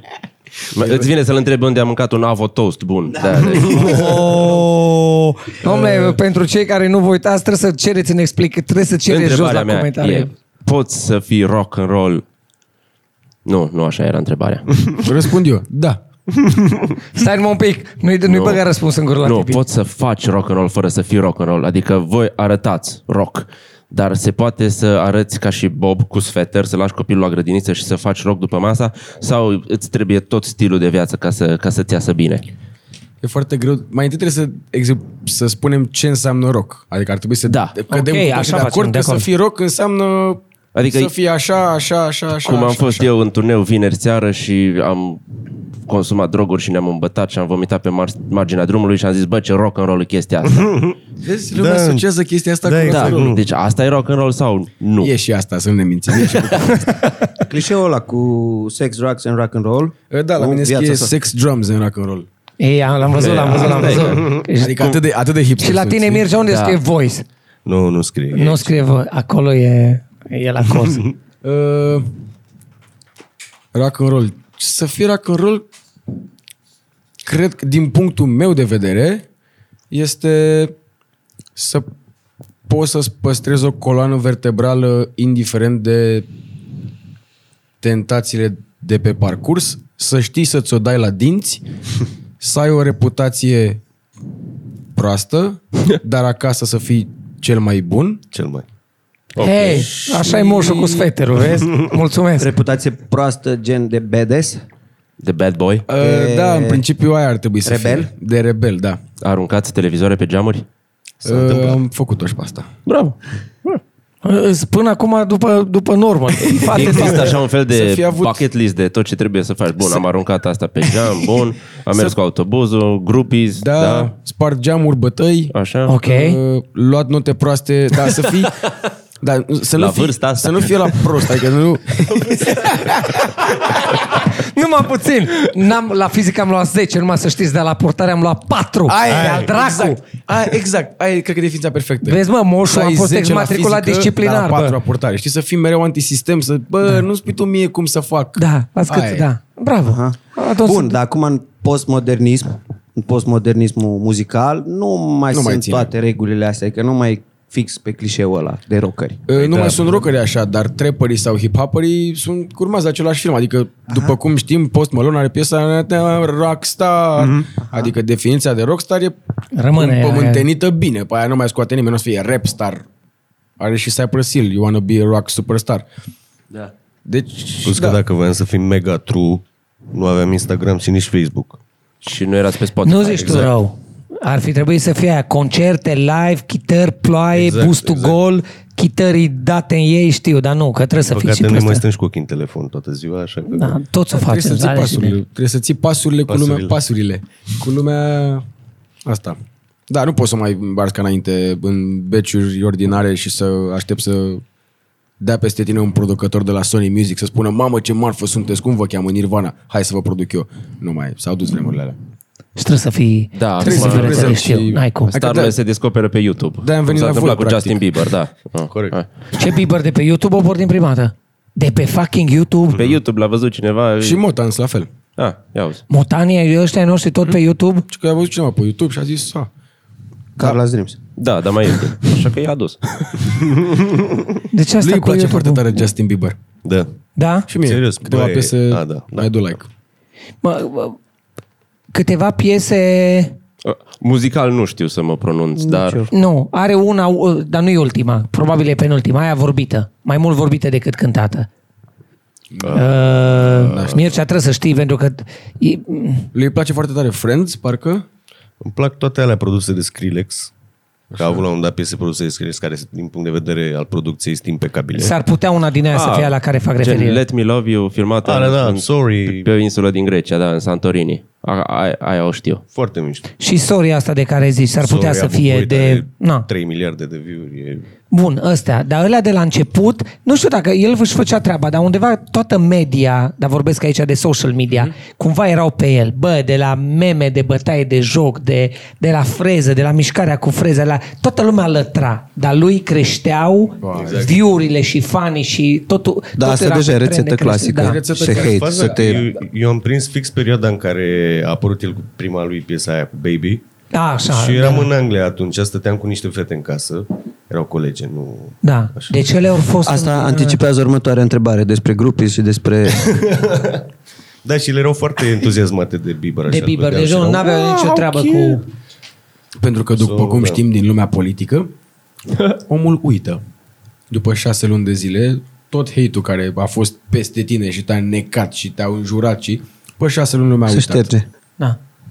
Îți vine să-l întrebi unde a mâncat un avo toast bun. Da, da. Oh, Uh. domnule, pentru cei care nu vă uitați, trebuie să cereți în explic, trebuie să cereți jos la Întrebarea mea comentarii. e, poți să fii rock and roll? Nu, nu așa era întrebarea. Răspund eu. Da. Stai numai un pic, nu-i, nu-i Nu. Păi băga răspuns în gură la nu, tipii. poți să faci rock and roll fără să fii rock and roll. Adică voi arătați rock, dar se poate să arăți ca și Bob cu sfeter, să lași copilul la grădiniță și să faci rock după masa sau îți trebuie tot stilul de viață ca să, ca să-ți iasă bine? E foarte greu. Mai întâi trebuie să, exe- să spunem ce înseamnă rock. Adică ar trebui să Da. cădem Ok, cu toții așa de facem, acord de că să acord. fii rock înseamnă Adică să e- fii așa, așa, așa, așa. Cum am așa, fost așa. eu în turneu vineri seară și am consumat droguri și ne-am îmbătat și am vomitat pe mar- marginea drumului și am zis, bă, ce rock and roll e chestia asta. Vezi, lumea Da. asociază chestia asta Da, cu exact. rock and da. nu. Deci asta e rock and roll sau nu? roll. E și asta, să nu ne mințim. E și Clișeul ăla cu sex, drugs and rock and roll. Da, la Nu? mine Viața e sa. sex drums în rock and roll. Ei, am- l-am văzut, l-am văzut, l-am văzut. Adică atât de, atât de hip. Și la tine, Mircea, unde Da. scrie voice? Nu, nu scrie. Nu scrie, vă, acolo e, e la cos. Uh, rock and roll. Să fie rock and roll, cred că din punctul meu de vedere, este să poți să-ți păstrezi o coloană vertebrală indiferent de tentațiile de pe parcurs, să știi să ți-o dai la dinți, să ai o reputație proastă, dar acasă să fii cel mai bun. Cel mai. Hei, așa e moșul cu sfeterul, vezi? Mulțumesc. Reputație proastă, gen de bedes. The bad boy. Uh, da, în principiu aia ar trebui să rebel? fie. De rebel, da. Aruncați televizoare pe geamuri. Uh, am făcut-o și pe asta. Bravo. Până acum, după, după normă. Foarte Există așa un fel Să de fi avut- bucket list de tot ce trebuie să faci. Bun, am aruncat asta pe geam, bun, am mers cu autobuzul, groupies, Da, da, da. spart geamuri, bătăi, așa. Ok. uh, luat note proaste, dar să fii... Da, să La nu fii, vârsta asta. Să nu fie la prost, adică nu... Numai puțin. N-am, la fizică am luat 10, numai să știți, dar la portare am luat 4. Aia, aia dracu. Exact, aia, exact, aia e, cred că e definiția perfectă. Vezi, mă, moșul, Să ai am fost 10 la exmatriculat fizică, disciplinar, Dar la patru bă. la portare. Știi, să fii mereu antisistem, să... Bă, da. nu spui tu mie cum să fac. Da, las cât, Aia e. da. Bravo. Aha. Atunci, Bun, da. dar acum în postmodernism, în postmodernismul muzical, nu mai Nu nu mai sunt mai ține. toate regulile astea, că nu mai e fix pe clișeul ăla de rockeri. Uh, Nu mai sunt rockeri așa, dar trapperii sau hip-hopperii sunt curmați de același film. Adică, după cum știm, Post Malone are piesa Rockstar. Adică definiția de rockstar e Rămâne, pământenită bine. Pe aia nu mai scoate nimeni, nu o să fie rapstar. Are și Cypress Hill, You Wanna Be a Rock Superstar. Da. Deci, Plus da. că dacă voiam să fim mega true, nu aveam Instagram și nici Facebook. Și nu erați pe Spotify. nu zici tu rău. Ar fi trebuit să fie aia, concerte, live, chitări, ploaie, exact, Exact, boost to exact. gol, chitării date în ei, știu, dar nu, că trebuie să fii și Păcate pe nu mai ăsta. strângi cu ochii în telefon toată ziua, așa că... Da, toți o trebuie să facem. ții are și pasurile. bine. Trebuie să ții pasurile, cu lumea, Pasurile. pasurile. Cu lumea asta. Da, nu poți să mai îmbarci ca înainte în beciuri ordinare și să aștept să dea peste tine un producător de la Sony Music să spună Mamă, ce marfă sunteți, cum vă cheamă Nirvana? Hai să vă produc eu. Nu mai, s-au dus vremurile alea. Păi- Și trebuie să fii, Da, trebuie să acum fii trebuie să rețele, fii- știu, n-ai cum. Hai că da. Starul se descoperă pe YouTube. De-aia am venit Cum s-a la întâmplat voi, cu Justin practic. Bieber, da. Ah, Corect. hai. Ce Bieber de pe YouTube o pornim prima dată? De pe fucking YouTube? Pe YouTube l-a văzut cineva. Și Motans la fel. Ah, ia uzi. Motania, ăștia ai noștri tot pe YouTube? Și că a văzut cineva pe YouTube și a zis "Ah, A, Carla Dreams. Da, dar mai ieftin. Așa că i-a adus. De ce lui asta îi cu place YouTube? foarte tare Justin Bieber. Da. Da? Și mie, Serios, câteva băi, piese a, da, da. mai do like. Mă, mă, câteva piese... Ah, Muzical nu știu să mă pronunț, dar... Nu, are una, u- dar nu e ultima. Probabil e penultima, aia vorbită. Mai mult vorbită decât cântată. Uh, uh, Mircea, trebuie să știi, pentru că... E, Lui îi place foarte tare Friends, parcă. Îmi plac toate alea produse de Skrillex. Că au avut la un moment dat piese produse de Skrillex care, din punct de vedere al producției, sunt impecabil. s-ar putea una din aia să Ah, fie aia la care fac gen referire. Let Me Love You, filmată Ah, da, da, în- sorry. pe o insulă din Grecia, da, în Santorini. A, a, aia o știu. Foarte mișto. Și storia asta de care zici, s-ar putea Sorry, să fie București de... are Na. 3 miliarde de view-uri. E... Bun, ăstea. Dar ălea de la început, nu știu dacă el își făcea treaba, dar undeva toată media, dar vorbesc aici de social Mhm. media, mm-hmm. cumva erau pe el. Bă, de la meme, de bătaie de joc, de, de la freză, de la mișcarea cu freză, la... toată lumea lătra. Dar lui creșteau exact. view-urile și fanii și totul. Da, tot asta era deja e pe trend de rețetă creștere. clasică. Da. Rețetă Se clasică. hate, Faza, să te... eu, eu am prins fix perioada în care a apărut el cu prima lui piesa aia cu Baby. Da. A, așa. și eram în Anglia atunci, stăteam cu niște fete în casă. Erau colege, nu... Da. Deci ele au fost... Asta anticipează următoarea întrebare despre grupii și despre... Da, și ele erau foarte entuziasmate de Bieber. de așa, Bieber. vedeam Deci și nu erau, Ah, aveau nicio treabă cu... Pentru că, după So, cum da. știm din lumea politică, omul uită. După șase luni de zile, tot hate-ul care a fost peste tine și te-a necat și te-a înjurat și pe șase luni lumea a să uitat. șterge. Da.